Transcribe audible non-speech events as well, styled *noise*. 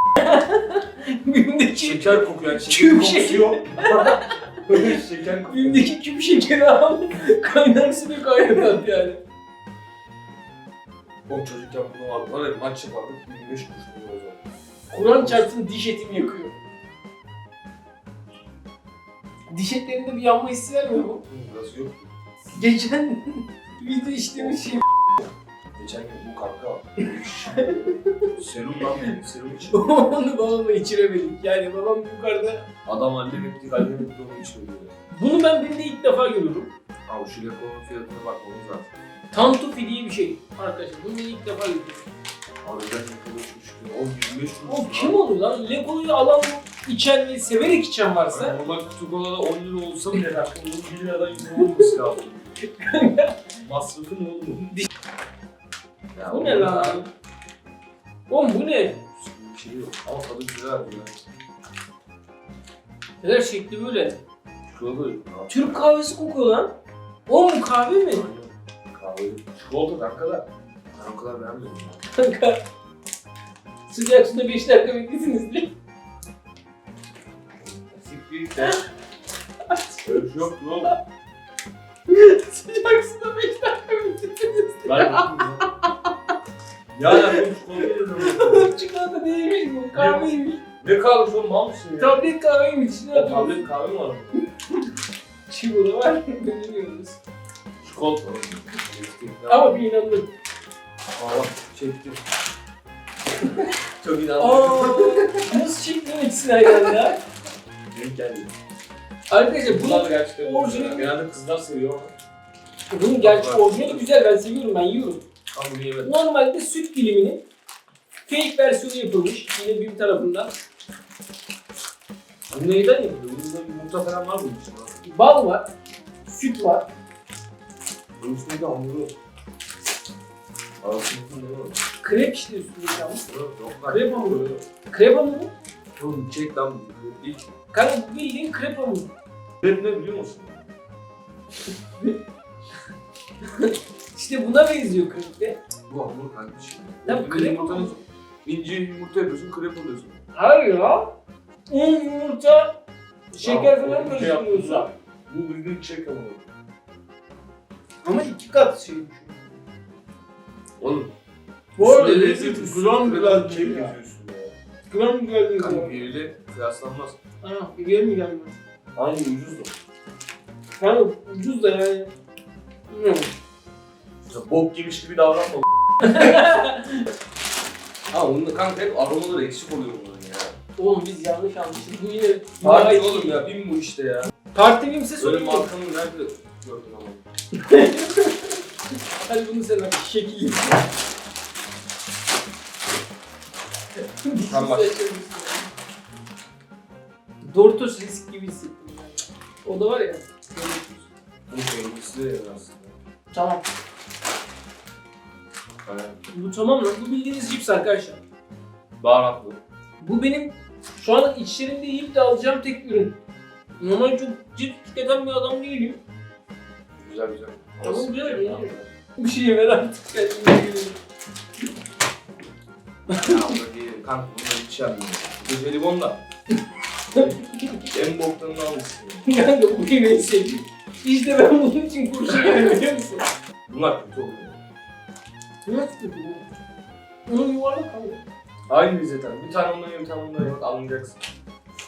Bim'deki, *laughs* şeker kokuyor yani. Şeker Küp kokusu şeker. yok. *laughs* şeker kokuyor. Bim'deki küp şekeri al. Kaynar suyu kaynat yani. Oğlum çocukken bunu vardı. Var ya maç yapardık. 25 kuruş o zaman. Kur'an çarpsın diş etimi yakıyor. Diş etlerinde bir yanma hissi vermiyor mu? Nasıl yok? Geçen *laughs* video işlemiş şey. Geçen gün bu kanka. *laughs* serum lan benim. Serum için. *laughs* Onu babamla içiremedik. Yani babam yukarıda. Adam halde bitti. Halde bitti onu içiyor. Bunu ben Bim'de ilk defa görüyorum. Abi şu lekonun fiyatına bakmamız lazım. Tantufi diye bir şey arkadaşlar. Bunu ilk defa görüyorum. Abi ben. Oğlum 25 kuruş. O kim olur lan? Leko'yu alan, içen ve severek içen varsa Normal kutu kolada 10 lira olsa bile kanka bunun 1 liradan 100 lira olması lazım. *laughs* Masrafı ne oğlum? Ya Bu ne lan? Oğlum bu ne? Bir şey yok. Ama tadı güzel ya. Neler şekli böyle. Çikolata yok. Türk kahvesi kokuyor lan. Oğlum bu kahve mi? Kahve. Çikolata kanka da. Ben o kadar beğenmedim. Kanka. Sıcak suda 5 dakika beklediniz diye. Siktir de. Öyle bir şey yok mu oğlum? Sıcak suda 5 dakika beklediniz Ben ya. Ya benim çikolata. Çikolata değilmiş bu kahveymiş. Ne kahvesi oğlum mal mısın ya? Tablet kahveymiş. Ne yapıyorsun? tablet kahve mi var? Çikolata var. Dönüyoruz. Çikolata. Ama bir inandım. Aa çektim. *laughs* Çok. Aaa nasıl çekmiyor ikisini aynı anda? Denk geldi. Arkadaşlar Bunlar da bunu, gerçekten orijinal- Genelde kızlar seviyor ama. bunun gerçek orijinali güzel ben seviyorum ben yiyorum. Tam bunu yemedim. Normalde süt diliminin fake versiyonu yapılmış yine bir tarafından. Bu neyden yapılıyor? Bunda yumurta falan var mı içinde? Bal var, süt var. Bunun üstünde de hamuru. Krep işte üstünde lan. Krep hamuru. Krep hamuru. Oğlum çek lan bu. Değil. Kanka bu bildiğin krep hamuru. Ben ne biliyor musun? *laughs* İşte buna benziyor krep de. Bu hamur kardeşim. Ya Bir krep hamuru. İnce yumurta yapıyorsun, krep alıyorsun. Hayır ya. Un, yumurta, şeker falan şey karıştırıyorsun. Bu bildiğin çek hamuru. Ama iki kat şey düşün. Oğlum. Bu arada üstüne lezzet lezzet, gram üstüne güzel kek değil ya. yazıyorsun ya. Gram güzel değil ya. biriyle kıyaslanmaz. Ha, yemeyeceğim ben. Aynı ucuz da. Kanka ucuz da yani. Bilmiyorum. Mesela bok yemiş gibi davranma. *laughs* Ha onun da kanka hep aromaları eksik oluyor bunların ya. Oğlum biz yanlış anlaştık. Bu yine Parti oğlum ya bin bu işte ya. Parti bimse Böyle sorun yok. markanın nerede gördün ama. *laughs* Hadi bunu sen bak şekilli. Tamam, bak. Doritos risk gibi hissettim yani. O da var ya. Bu sevgisi de aslında. Tamam. Aynen. Bu tamam lan. Bu bildiğiniz cips arkadaşlar. Baharatlı. Bu benim şu an içlerinde yiyip de alacağım tek ürün. Normal çok cips tüketen bir adam değilim. Güzel güzel. Tamam, Nasıl güzel, yapalım? Bir şey yemeden artık kendime değil. Kanka bunları yapmıyorum. Bu jelibon da. en boktanını almışsın. Kanka bu benim en sevdiğim. İşte ben bunun için kurşun yedim biliyor musun? Bunlar kötü oluyor. Nasıl kötü bu? Onun yuvarlak kanka. Aynı lezzet abi. Bir tane ondan ye, bir tane ondan ye. Anlayacaksın.